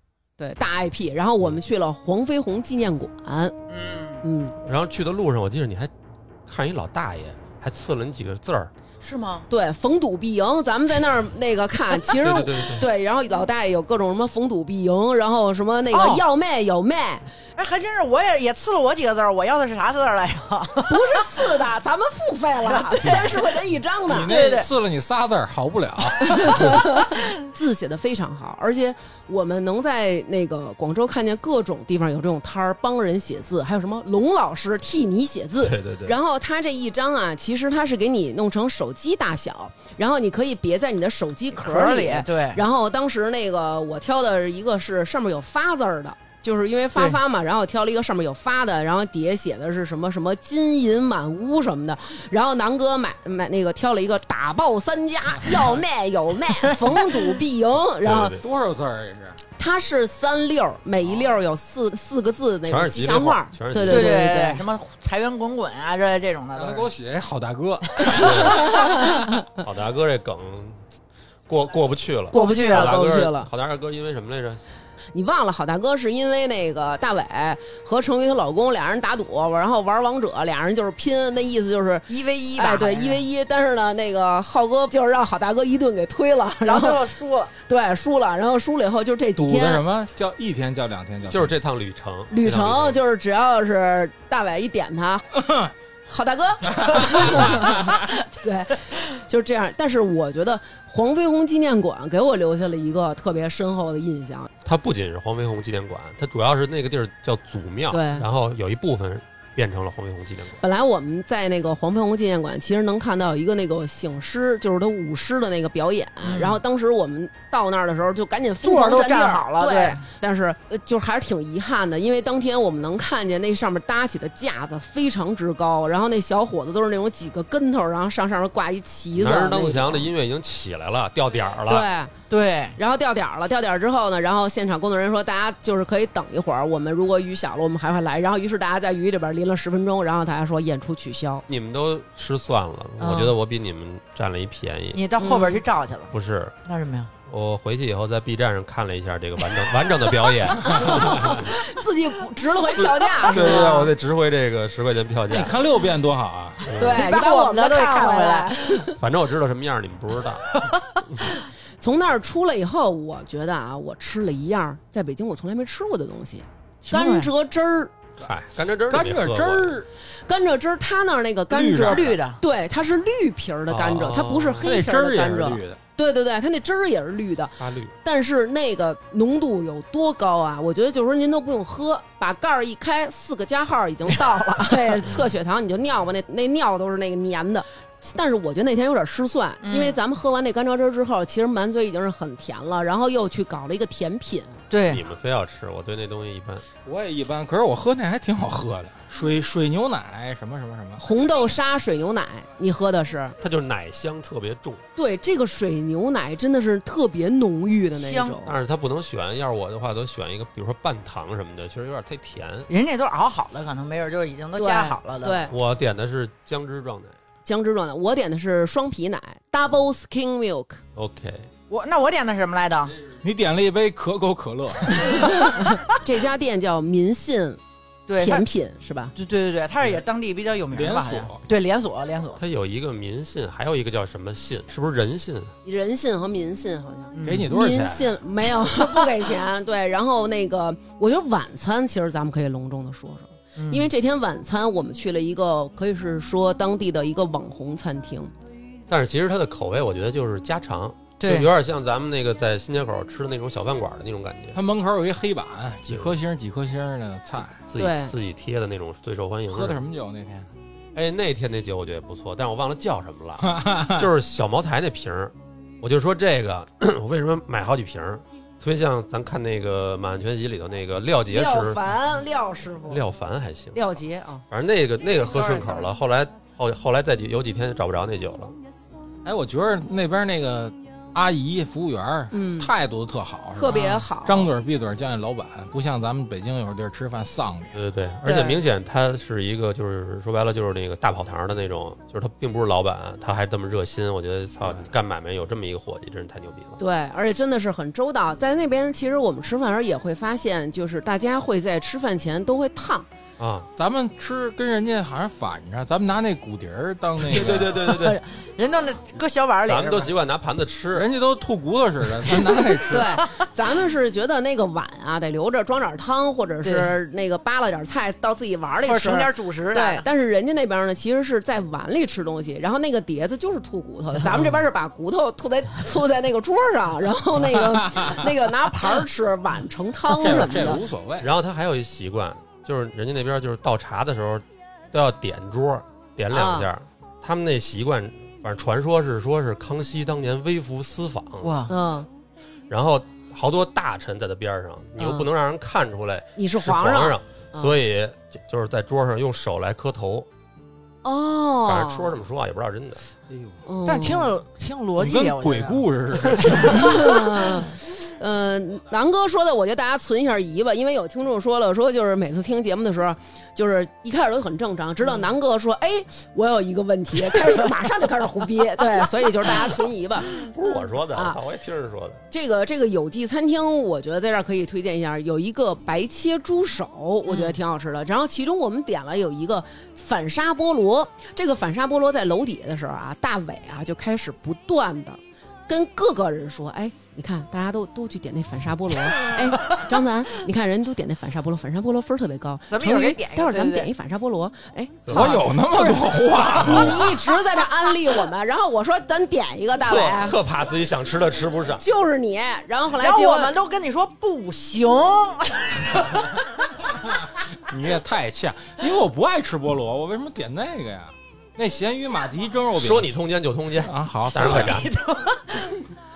对，大 IP。然后我们去了黄飞鸿纪念馆，嗯，嗯，然后去的路上，我记得你还看一老大爷，还刺了你几个字儿。是吗？对，逢赌必赢，咱们在那儿那个 看，其对实对对对对，然后老大爷有各种什么逢赌必赢，然后什么那个哦要卖有卖，哎，还真是，我也也刺了我几个字儿，我要的是啥字儿来着？不是次的，咱们付费 了，三十块钱一张你呢。 对那对刺了你仨字儿好 不了，字写的非常好，而且我们能在那个广州看见各种地方有这种摊儿帮人写字，还有什么龙老师替你写字，对对对对。然后它这一张啊，其实它是给你弄成手机大小，然后你可以别在你的手机壳壳里。哎对，然后当时那个我挑的一个是上面有发字儿的，就是因为发对发嘛，然后我挑了一个上面有发的，然后底下写的是什么什么金银满屋什么的。然后南哥买买那个挑了一个打爆三 家，要卖有卖，逢赌必赢。然后对对多少字儿也啊 是。它是三溜儿，每一溜儿有四四个字那全种是吉吉祥利话话儿，全是对吉对利对对对，什么财源滚滚啊，这这种的让他都给我是。写一好大哥，好大哥这梗过过不去了。过不去了，好过大不哥去了。嗯好大哥因为什么来着？你忘了好大哥是因为那个大伟和成瑜她老公俩人打赌，然后玩王者，俩人就是拼，那意思就是。一 v 一吧，哎，对，好像是一 v 一，但是呢，那个浩哥就是让好大哥一顿给推了，然然后最后后输了，对输了，然后输了以后就这几赌的什天么叫一天叫两天叫就是这趟旅程，旅这趟程就是只要是大伟一点他，好大哥，对，就是这样。但是我觉得黄飞鸿纪念馆给我留下了一个特别深厚的印象，它不仅是黄飞鸿纪念馆，它主要是那个地儿叫祖庙，对然后有一部分变成了黄飞鸿纪念馆。本来我们在那个黄飞鸿纪念馆，其实能看到一个那个醒狮，就是他舞狮的那个表演。嗯然后当时我们到那儿的时候，就赶紧疯座狂儿都地儿站好了，对，，但是呃就还是挺遗憾的，因为当天我们能看见那上面搭起的架子非常之高，然后那小伙子都是那种几个跟头，然后上上面挂一旗子。男人当自那强种的音乐已经起来了，掉点儿了。对，对，然后掉点儿了，掉点儿之后呢，然后现场工作人员说，大家就是可以等一会儿，我们如果雨小了，我们还会来。然后于是大家在雨里边淋了十分钟，然后大家说演出取消。你们都失算了，嗯我觉得我比你们占了一便宜。你到后嗯边去照去了，不是，那什么呀？我回去以后在 B 站上看了一下这个完整完整的表演，自己 值了回票价对是对对，我吧？得值回这个十块钱票你 价。嗯看六遍多好 啊！对，你你把把我我们的们的都给看看回回来。反正我知道什么样，你们不知道。从那儿出来以后，我觉得啊，我吃了一样在北京我从来没吃过的东西——甘甘蔗蔗汁儿。嗨，甘蔗汁儿甘你没喝蔗过汁儿，甘蔗汁儿，它那儿那个甘绿蔗的，绿的，对，它是绿皮儿的甘蔗，哦它不是它那黑皮汁儿儿的也甘是蔗。绿的，对对对，它那汁儿也是绿的，发绿，但是那个浓度有多高啊？我觉得就是说您都不用喝，把盖儿一开，四个加号已经到了， 哎，测血糖你就尿吧，那那尿都是那个粘的。但是我觉得那天有点失算，嗯因为咱们喝完那甘蔗汁儿之后，其实满嘴已经是很甜了，然后又去搞了一个甜品，对你们非要吃，我对那东西一般。我也一般，可是我喝那还挺好喝的，水水牛奶什么什么什么，红豆沙水牛奶，你喝的是？它就是奶香特别重，对，这个水牛奶真的是特别浓郁的那香种，但是它不能选。要是我的话，都选一个，比如说半糖什么的，其实有点太甜。人家都是熬好了，可能没准就已经都对加好了的。，对，我点的是姜汁状奶姜汁状的。我点的是双皮奶，double skim milk。 ，OK，我那我点的是什么来着？你点了一杯可口可乐，这家店叫民信对，它甜品是吧？对对对对，它是也当地比较有名连吧？好像锁对，连锁连锁，它有一个民信，还有一个叫什么信，是不是人信？人信和民信好像。嗯给你多少民钱？啊信没有不给钱，对。然后那个，我觉得晚餐其实咱们可以隆重的说说，嗯因为这天晚餐我们去了一个可以是说当地的一个网红餐厅，但是其实它的口味，我觉得就是家常，就有对点像咱们那个在新街口吃的那种小饭馆的那种感觉，它门口有一黑板，几颗星儿几颗星儿的菜。自对己自己贴的那种最受欢迎喝的的什。么酒那天？哎，那天那酒我觉得也不错，但是我忘了叫什么 了，就是小茅台那瓶儿。我就说这个， 我为什么买好几瓶儿？特别像咱看那个《满汉全席》里头那个廖杰廖时，凡廖师傅廖凡还行，廖杰啊，反正那个那个喝顺口了。后来嗯后后来再几有几天就找不着那酒了。哎，我觉得那边那个阿姨服务员儿嗯，态度特好，是吧特别好，啊张嘴闭嘴叫你老板，不像咱们北京有时候地儿吃饭丧你。对对对，而且明显他是一个，就是说白了就是那个大跑堂的那种，就是他并不是老板，他还这么热心，我觉得操，你干买卖有这么一个伙计，真是太牛逼了。对，而且真的是很周到。在那边，其实我们吃饭的时候也会发现，就是大家会在吃饭前都会烫，啊，咱们吃跟人家好像反着，咱们拿那骨碟儿当那个，对 对对，人都那搁小碗里，咱们都习惯拿盘子吃，人家都吐骨头似的，咱拿 那吃。对，咱们是觉得那个碗啊得留着装点汤，或者是那个扒拉点菜到自己碗儿里或者吃盛。点主食对的，，但是人家那边呢，其实是在碗里吃东西，然后那个碟子就是吐骨嗯头的，咱们这边是把骨头吐在吐在那个桌上，然后那 个那个拿盘儿吃，碗盛汤这什个么这个的。无所谓，然后他还有一习惯，就是人家那边就是倒茶的时候都要点桌，点两下。他们那习惯，反正传说是说是康熙当年微服私访，哇，嗯，然后好多大臣在他边上，你又不能让人看出来你是是皇上，嗯所以就就是在桌上用手来磕头。哦，反正说这么说啊，也不知道真的。嗯 但挺有挺有逻你啊辑，啊跟我觉鬼得故事似的。嗯，呃南哥说的，我觉得大家存一下疑吧，因为有听众说了，说就是每次听节目的时候，就是一开始都很正常，直到嗯南哥说，哎，我有一个问题，开始马上就开始胡逼，对，所以就是大家存疑吧。不是我说的，啊我操我也听人说的。这个这个有记餐厅，我觉得在这儿可以推荐一下，有一个白切猪手，我觉得挺好吃的。然后其中我们点了有一个反沙菠萝，这个反沙菠萝在楼底下的时候啊，大伟啊就开始不断的。跟各个人说，哎，你看，大家都都去点那反沙菠萝，哎，张楠，你看人都点那反沙菠萝，反沙菠萝分儿特别高。咱们一会成儿给语点一个待会儿对咱们对对点一反沙菠萝，哎，我有那么多话吗，你一直在这安利我们，然后我说咱点一个，大伟，啊特特怕自己想吃的吃不上，就是你，然后后来然后结嗯果我们都跟你说不行，你也太欠。因为我不爱吃菠萝，我为什么点那个呀？那咸鱼马蹄蒸肉饼。说你通奸就通奸，啊，好，大人快炸！